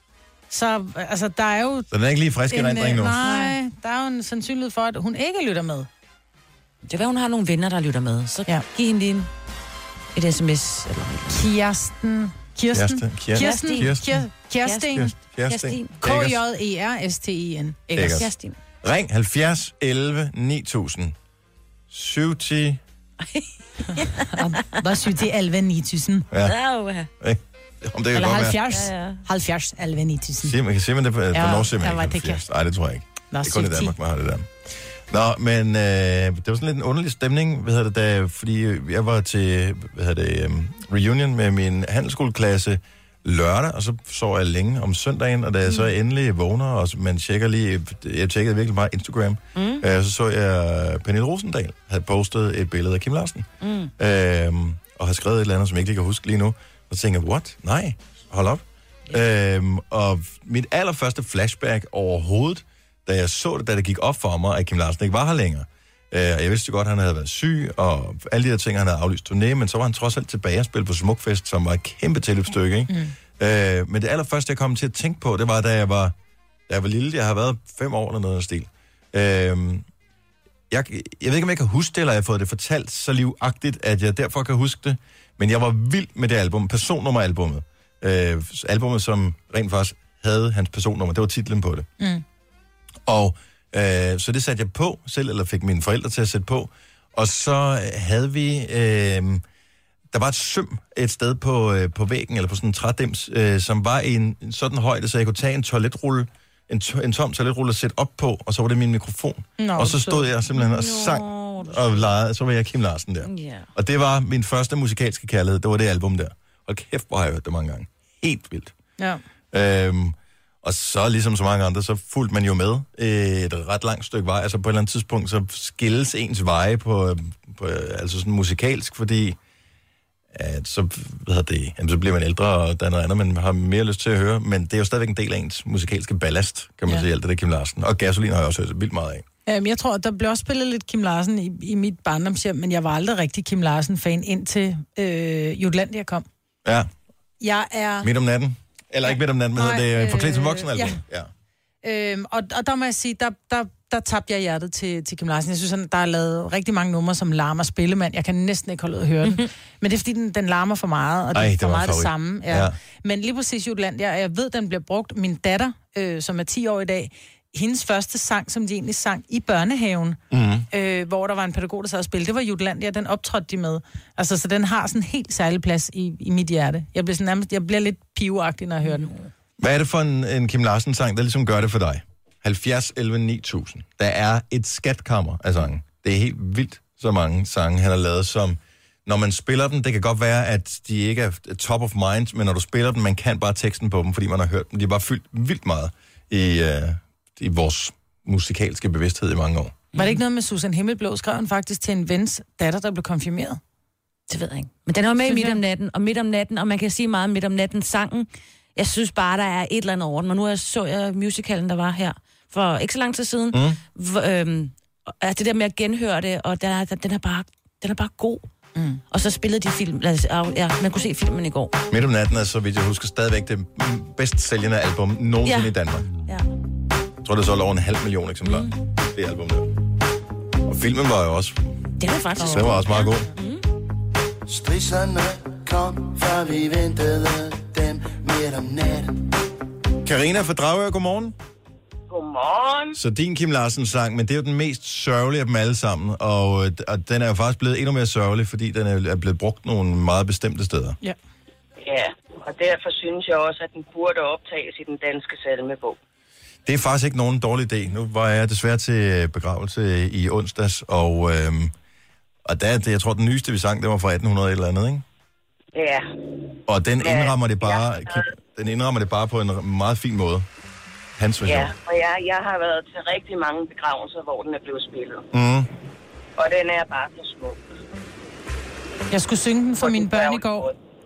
Så øh, altså, der er jo Så den er ikke lige frisk i en, øh, rendring nu. nej, der er jo en sandsynlighed for, at hun ikke lytter med. Det kan være, hun har nogle venner, der lytter med. Så Ja. ja. giv hende lige en, et sms. Eller noget. Kirsten. Kirsten. Kirsten. Kirsten. Kirsten. Kirsten. Kirsten. Kirsten. Kirsten. K-J-E-R-S-T-I-N. Eggers. Kirsten. Ring 70 11 9000. 70... Hvad synes det? 11 9000. Ja. uha. Ikke? Om det kan Eller godt 70. Ja, ja. 70 11 9000. være. Man kan se, man det på, ja, Ja, hvornår ser man ja, ikke var det 70. Nej, det tror jeg ikke. Nå, Det er kun i 7-10. Danmark, man har det der. Nå, men øh, det var sådan lidt en underlig stemning, hvad hedder det, da, fordi jeg var til hvad hedder det, um, reunion med min handelsskoleklasse lørdag, og så sov jeg længe om søndagen, og da jeg Mm. så endelig vågner, og så- man tjekker lige, jeg tjekkede virkelig meget Instagram, mm. øh, så så jeg, Pernille Rosendal havde postet et billede af Kim Larsen, mm. øhm, og har skrevet et eller andet, som jeg ikke lige kan huske lige nu, og så tænker jeg, what? Nej, hold op. Øhm, og mit allerførste flashback overhovedet, da jeg så det, da det gik op for mig, at Kim Larsen ikke var her længere. Øh, og jeg vidste jo godt, at han havde været syg, og alle de der ting, han havde aflyst turné, men så var han trods alt tilbage og spille på Smukfest, som var et kæmpe tilløbsstykke, ikke? Mm. Øh, men det allerførste, jeg kom til at tænke på, det var, da jeg var, da jeg var lille. Jeg har været fem år eller noget af den stil. Øh, jeg, jeg ved ikke, om jeg kan huske det, eller jeg har fået det fortalt så livagtigt, at jeg derfor kan huske det. Men jeg var vild med det album, personnummeralbummet. Øh, albummet, som rent faktisk havde hans personnummer. Det var titlen på det. Mm. Og øh, så det satte jeg på selv, eller fik mine forældre til at sætte på. Og så havde vi... Øh, der var et søm et sted på, øh, på væggen, eller på sådan en trædims, øh, som var i en, en sådan højde, så jeg kunne tage en toiletrulle, en, to, en tom toiletrulle og sætte op på, og så var det min mikrofon. Nå, og så du stod jeg simpelthen og sang og legede, så var jeg Kim Larsen der. Ja. Og det var min første musikalske kærlighed, det var det album der. Og kæft, hvor har jeg hørt det mange gange. Helt vildt. Ja. Øhm, og så ligesom så mange andre, så fulgte man jo med øh, et ret langt stykke vej. Altså på et eller andet tidspunkt, så skilles ens veje på, øh, på øh, altså sådan musikalsk, fordi at så, hvad hedder det, jamen, så bliver man ældre, og der er noget andet, man har mere lyst til at høre. Men det er jo stadigvæk en del af ens musikalske ballast, kan man ja. Ja. sige, alt det der Kim Larsen. Og gasolin har jeg også hørt så vildt meget af. Øhm, jeg tror, der blev også spillet lidt Kim Larsen i, i mit barndomshjem, men jeg var aldrig rigtig Kim Larsen-fan indtil øh, Jutlandia kom. Ja, Jeg er... midt om natten. Eller ikke midt om natten, men Nej, hedder det øh, forklædt som øh, voksen, altså. Ja. ja. Øhm, og, og der må jeg sige, der, der, der tabte jeg hjertet til, til Kim Larsen. Jeg synes, han, der er lavet rigtig mange numre, som larmer spillemand. Jeg kan næsten ikke holde ud at høre den. Men det er, fordi den, den larmer for meget, og det Ej, er det for var meget det favorit. samme. Ja. Ja. Ja. Men lige præcis Jutland, jeg, jeg ved, den bliver brugt. Min datter, øh, som er 10 år i dag, hendes første sang, som de egentlig sang i børnehaven, Mhm. mm. øh, hvor der var en pædagog, der sad og spillede, det var Jutland, ja, den optrådte de med. Altså, så den har sådan en helt særlig plads i, i mit hjerte. Jeg bliver, sådan, nærmest, jeg bliver lidt piveagtig, når jeg hører den. Hvad er det for en, en Kim Larsen-sang, der ligesom gør det for dig? 70, 11, 9000. Der er et skatkammer af sange. Det er helt vildt, så mange sange, han har lavet, som... Når man spiller dem, det kan godt være, at de ikke er top of mind, men når du spiller dem, man kan bare teksten på dem, fordi man har hørt dem. De er bare fyldt vildt meget i, øh, i vores musikalske bevidsthed i mange år. Var det ikke noget med Susan Himmelblå? Skrev han faktisk til en vens datter, der blev konfirmeret? Det ved jeg ikke. Men den var med i Midt om natten, og Midt om natten, og man kan sige meget om Midt om natten sangen. Jeg synes bare, der er et eller andet over den. Og nu er jeg- så jeg musicalen, der var her for ikke så lang tid siden. Mm. V- øhm, altså det der med at genhøre det, og der, er- der, den, er bare, den er bare god. Mm. Og så spillede de film, altså, af- ja, man kunne se filmen i går. Midt om natten er, så vidt jeg husker, stadigvæk det mm, bedst sælgende album nogensinde ja. Ja. i Danmark. Ja. Jeg tror, det er solgt over en halv million eksemplarer, mm. det album der. Og filmen var jo også, Den er faktisk... den var også meget god. Stridserne kom, før vi ventede dem midt om natten. Karina fra Dragør, godmorgen. Godmorgen. Så din Kim Larsen sang, men det er jo den mest sørgelige af dem alle sammen, og, øh, og den er jo faktisk blevet endnu mere sørgelig, fordi den er- er blevet brugt nogle meget bestemte steder. Ja. Ja, og derfor synes jeg også, at den burde optages i den danske salmebog. Det er faktisk ikke nogen dårlig idé. Nu var jeg desværre til begravelse i onsdags, og, øhm, og der, er det- jeg tror, den nyeste, vi sang, det var fra 1800 et eller andet, ikke? Ja, Og den Ja, indrammer det bare, ja. Kim- den indrammer det bare på en r- meget fin måde. Hans version. ja. Og jeg, jeg har været til rigtig mange begravelser, hvor den er blevet spillet. Mm. Og den er bare så smuk. Jeg skulle synge den for Og mine den børn i sørger går. godt.